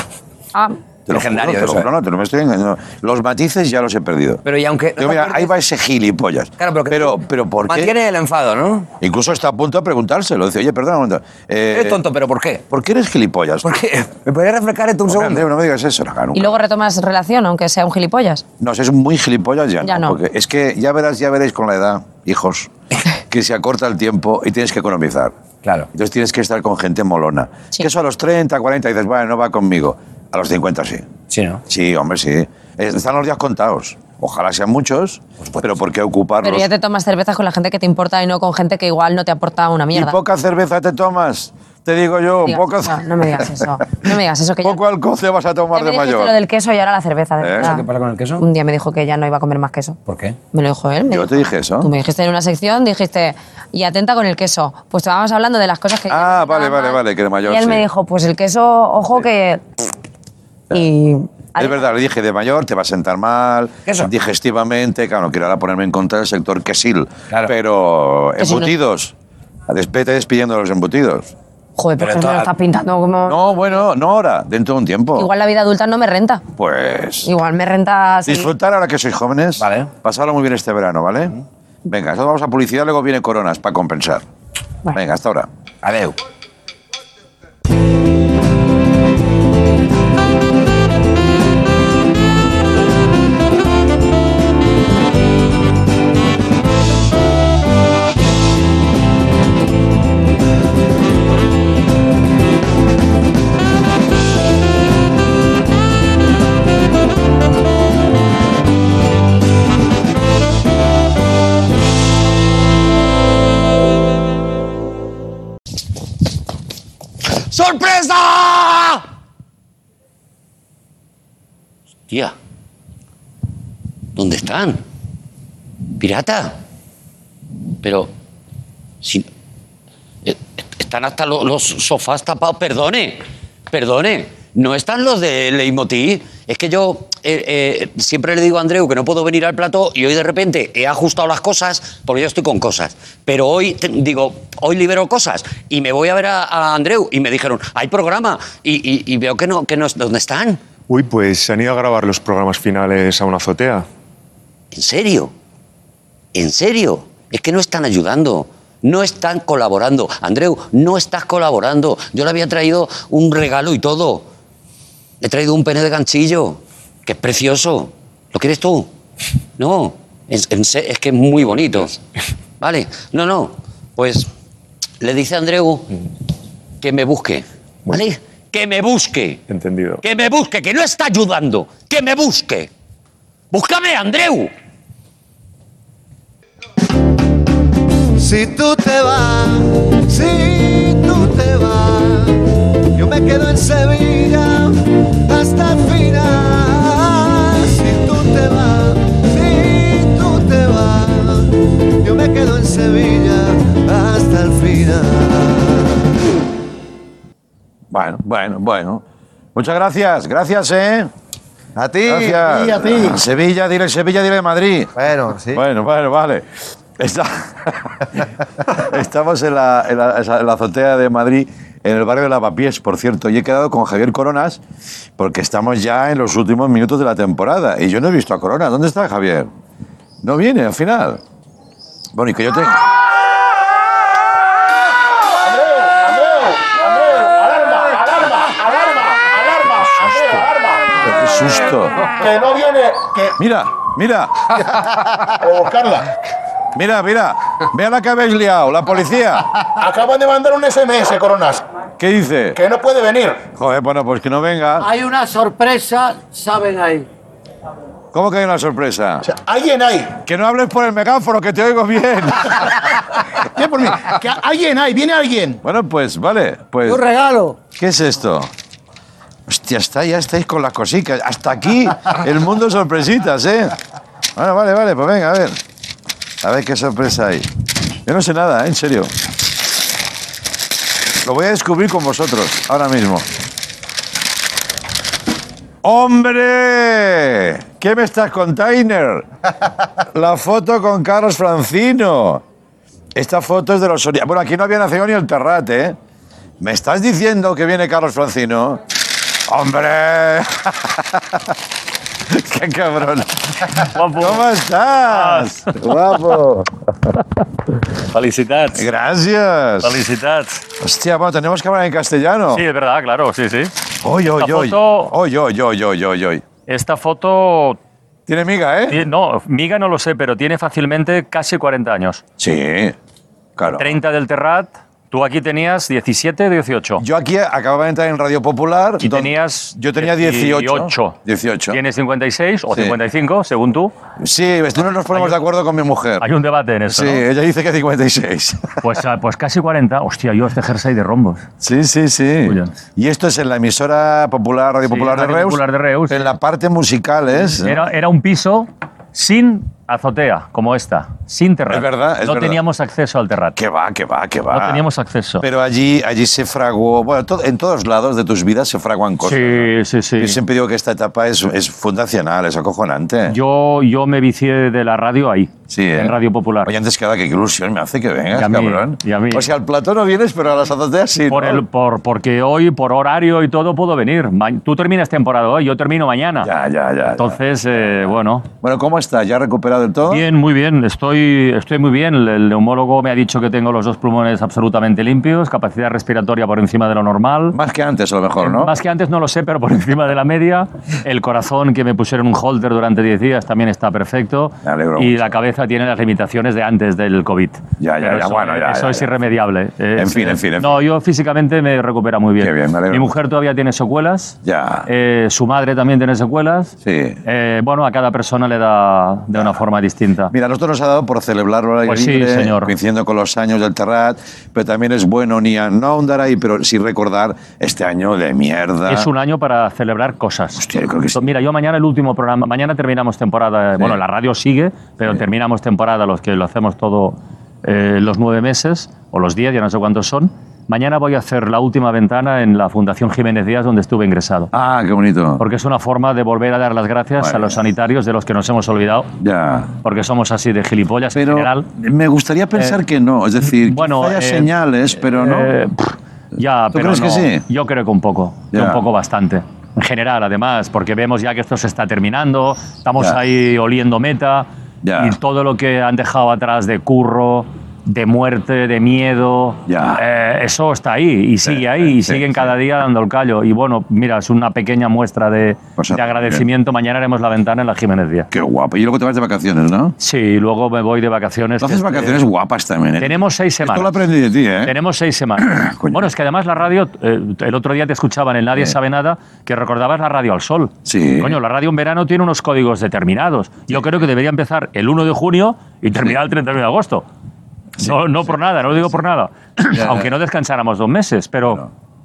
Ah, Te lo Legendario juro, te lo eso, juro, ¿eh? no, te lo me estoy engañando. Los matices ya los he perdido. Pero y aunque. Digo, mira, ahí va ese gilipollas. Claro, pero, que pero, tú pero ¿por qué? Mantiene el enfado, ¿no? Incluso está a punto de preguntárselo. Dice, oye, perdona un momento. eh, Eres tonto, pero ¿por qué? ¿Por qué eres gilipollas? ¿Por qué? ¿Me podrías refrescar esto un Hombre, Andreu, segundo? no me digas eso. No, nunca. y luego retomas relación, aunque sea un gilipollas. No, si es muy gilipollas ya. Ya no. Porque es que ya verás, ya veréis con la edad, hijos, que se acorta el tiempo y tienes que economizar. Claro. Entonces tienes que estar con gente molona. Sí. Que eso a los 30, 40 dices, bueno, no va conmigo. A los 50 sí. Sí, ¿no? Sí, hombre, sí. Eh, Están los días contados. Ojalá sean muchos, pero ¿por qué Pero ocuparlos? ya te tomas cervezas con la gente que te importa y no con gente que igual no te aporta una y mierda. poca cerveza te tomas. Te digo yo, Diga- poca no, no me digas eso. No me digas eso. Que ya- Poco alcohol te vas a Ya tomar me de dijiste mayor. lo del queso y ahora la cerveza. de ¿Eh? verdad. ¿Qué pasa con el queso? Ah. Un día me dijo que ya no iba a comer más queso. ¿Por qué? Me lo dijo él. me Yo dijo- te dije eso. Tú me dijiste en una sección, dijiste, y atenta con el queso. Pues estábamos hablando de las cosas que... Ah, ya vale, estaban vale, mal. vale, que de mayor Y él sí. me dijo, pues el queso, ojo que... Y... Es verdad, le dije de mayor, te va a sentar mal, Eso. digestivamente, claro, no quiero ahora ponerme en contra del sector quesil, Claro. pero Que si no- embutidos. Des- Vete despidiendo de los embutidos. Joder, pero Pero me esto- lo estás pintando como... No, bueno, no ahora, dentro de un tiempo. Igual la vida adulta no me renta. Pues Igual me renta... seguir- disfrutar ahora que sois jóvenes. Vale. Pasarlo muy bien este verano, ¿vale? Venga, nosotros vamos a publicidad, luego viene Coronas para compensar. Vale. Venga, hasta ahora. Adeu. Hostia. ¿Dónde están? Pirata. Pero. Si, eh, están hasta lo- los sofás tapados. Perdone, perdone. No están los de Leitmotiv. Es que yo eh, eh, siempre le digo a Andreu que no puedo venir al plato y hoy de repente he ajustado las cosas porque yo estoy con cosas. Pero hoy te- digo, hoy libero cosas y me voy a ver a, a Andreu y me dijeron, hay programa y, y- y veo que no, que no es- ¿Dónde están? Uy, pues se han ido a grabar los programas finales a una azotea. ¿En serio? ¿En serio? Es que no están ayudando. No están colaborando. Andreu, no estás colaborando. Yo le había traído un regalo y todo. Le he traído un pene de ganchillo, que es precioso. ¿Lo quieres tú? No, es, en se- es que es muy bonito. Vale, no, no. Pues le dice a Andreu que me busque. ¿Vale? Que me busque. Entendido. Que me busque, que no está ayudando. Que me busque. Búscame, Andreu. Si tú te vas, si tú te vas, yo me quedo en Sevilla hasta el final. Si tú te vas, si tú te vas, yo me quedo en Sevilla hasta el final. Bueno, bueno, bueno. Muchas gracias, gracias, ¿eh? A ti, Gracias. y a ti. Sevilla, dile Sevilla, dile Madrid. Bueno, sí. Bueno, bueno, vale. Está- Estamos en la, en la- en la azotea de Madrid, en el barrio de Lavapiés, por cierto, y he quedado con Javier Coronas porque estamos ya en los últimos minutos de la temporada y yo no he visto a Corona. ¿Dónde está Javier? No viene al final. Bueno, y que yo tengo. ¡Qué susto! Que no viene que, Mira, mira, a buscarla. mira, mira. Vea la que habéis liado, la policía. Acaban de mandar un SMS, Coronas, ¿Qué dice? que no puede venir. Joder, bueno, pues que no venga. Hay una sorpresa, saben ahí. ¿Cómo que hay una sorpresa? O sea, alguien hay. Que no hables por el megáfono, que te oigo bien. Bien por mí. Que alguien hay, viene alguien. bueno, pues vale, pues. Un regalo. ¿Qué es esto? Hostia, está, ya estáis con las cositas. Hasta aquí el mundo sorpresitas, ¿eh? Bueno, vale, vale, pues venga, a ver. A ver qué sorpresa hay. Yo no sé nada, ¿eh? en serio. Lo voy a descubrir con vosotros, ahora mismo. ¡Hombre! ¿Qué me estás container? La foto con Carlos Francino. Esta foto es de los Soria. Bueno, aquí no había nacido ni el Terrate, ¿eh? ¿Me estás diciendo que viene Carlos Francino? ¡Hombre! ¡Qué cabrón! ¿Cómo estás? Guapo. Felicitats. Gracias. Felicitats. Hostia, bueno, tenemos que hablar en castellano. Sí, es verdad, claro, sí, sí. Oy, oy, Esta oy. foto- Oy, oy, oy, oy, oy, oy. Esta foto, Tiene miga, ¿eh? tie- no, miga no lo sé, pero tiene fácilmente casi 40 años. Sí. Claro. 30 del Terrat, tú aquí tenías 17, 18. Yo aquí acababa de entrar en Radio Popular. Y don- tenías Yo tenía 18. 18. Tienes 56 o Sí. 55, según tú. Sí, no nos ponemos Hay un- de acuerdo con mi mujer. Hay un debate en eso, Sí, ¿no? ella dice que 56. Pues, ah, pues casi 40. Hostia, yo este jersey de rombos. Sí, sí, sí. Muy bien. Y esto es en la emisora popular, Radio Sí, Popular, Radio de Reus, Popular de Reus. En la parte musical es. Era, era un piso sin azotea, como esta, sin terrat. Es verdad, es no verdad. teníamos acceso al terrat. Que va, que va, que va. No teníamos acceso. Pero allí, allí se fraguó. Bueno, to- en todos lados de tus vidas se fraguan cosas. sí, sí, sí. Yo siempre digo que esta etapa es, es fundacional, es acojonante. Yo, yo me vicié de la radio ahí, Sí, ¿eh? en Radio Popular. Oye, antes que nada, qué ilusión me hace que vengas, Y a mí, cabrón. y a mí. O sea, al plató no vienes, pero a las azoteas sí. por ¿no? el, por, porque hoy, por horario y todo, puedo venir. Ma- Tú terminas temporada hoy, yo termino mañana. Ya, ya, ya, ya. Entonces, eh, bueno, Bueno, ¿cómo está? ¿Ya recuperado el todo? bien, muy bien, estoy, estoy muy bien. El, el neumólogo me ha dicho que tengo los dos pulmones absolutamente limpios, capacidad respiratoria por encima de lo normal. Más que antes, a lo mejor, ¿no? Más que antes no lo sé, pero por encima de la media. El corazón que me pusieron un holter durante 10 días también está perfecto. Me alegro y mucho. la cabeza tiene las limitaciones de antes del COVID. Ya, ya, Pero ya, eso, bueno, ya, Eso ya, es ya. irremediable. En Es- fin, en fin, en No, yo físicamente me recupera muy bien. Qué bien, me alegro Mi mujer todavía tiene secuelas. Ya. Eh, su madre también tiene secuelas. Sí. Eh, bueno, a cada persona le da de una forma distinta. Mira, a nosotros nos ha dado por celebrarlo al aire Pues sí, libre, señor. coincidiendo con los años del Terrat, pero también es bueno ni a- no ahondar ahí, pero sí recordar este año de mierda. Es un año para celebrar cosas. Entonces, Pues Mira, yo mañana el último programa, mañana terminamos temporada, eh, bueno, la radio sigue, pero terminamos temporada los que lo hacemos todo eh, los nueve meses o los diez, ya no sé cuántos son. Mañana voy a hacer la última ventana en la Fundación Jiménez Díaz donde estuve ingresado. Ah, qué bonito. Porque es una forma de volver a dar las gracias a los sanitarios de los que nos hemos olvidado. Ya. Porque somos así de gilipollas en general. Me gustaría pensar Eh, que no, es decir, bueno, bueno, haya eh, señales, pero no. eh, pff, ya, ¿Tú pero crees que no. Yo creo que un poco, que Ya. un poco bastante. En general, además, porque vemos ya que esto se está terminando, estamos Ya. ahí oliendo meta y todo lo que han dejado atrás de curro, de muerte, de miedo, eh, eso está ahí y sigue ahí y siguen cada día dando el callo. Y bueno, mira, es una pequeña muestra de, Pues de agradecimiento. Mañana haremos la ventana en la Jiménez Díaz. Qué guapo. Y luego te vas de vacaciones, ¿no? Sí, y luego me voy de vacaciones. Tú haces que- vacaciones guapas también, ¿eh? Tenemos seis semanas. Esto lo aprendí de ti, ¿eh? Tenemos seis semanas. bueno, es que además la radio, eh, el otro día te escuchaban en Nadie sabe nada, que recordabas la radio al sol. Sí. Coño, la radio en verano tiene unos códigos determinados. Yo creo que debería empezar el 1 de junio y terminar el 31 de agosto. no no por nada, no lo digo por nada. Aunque no descansáramos dos meses, pero...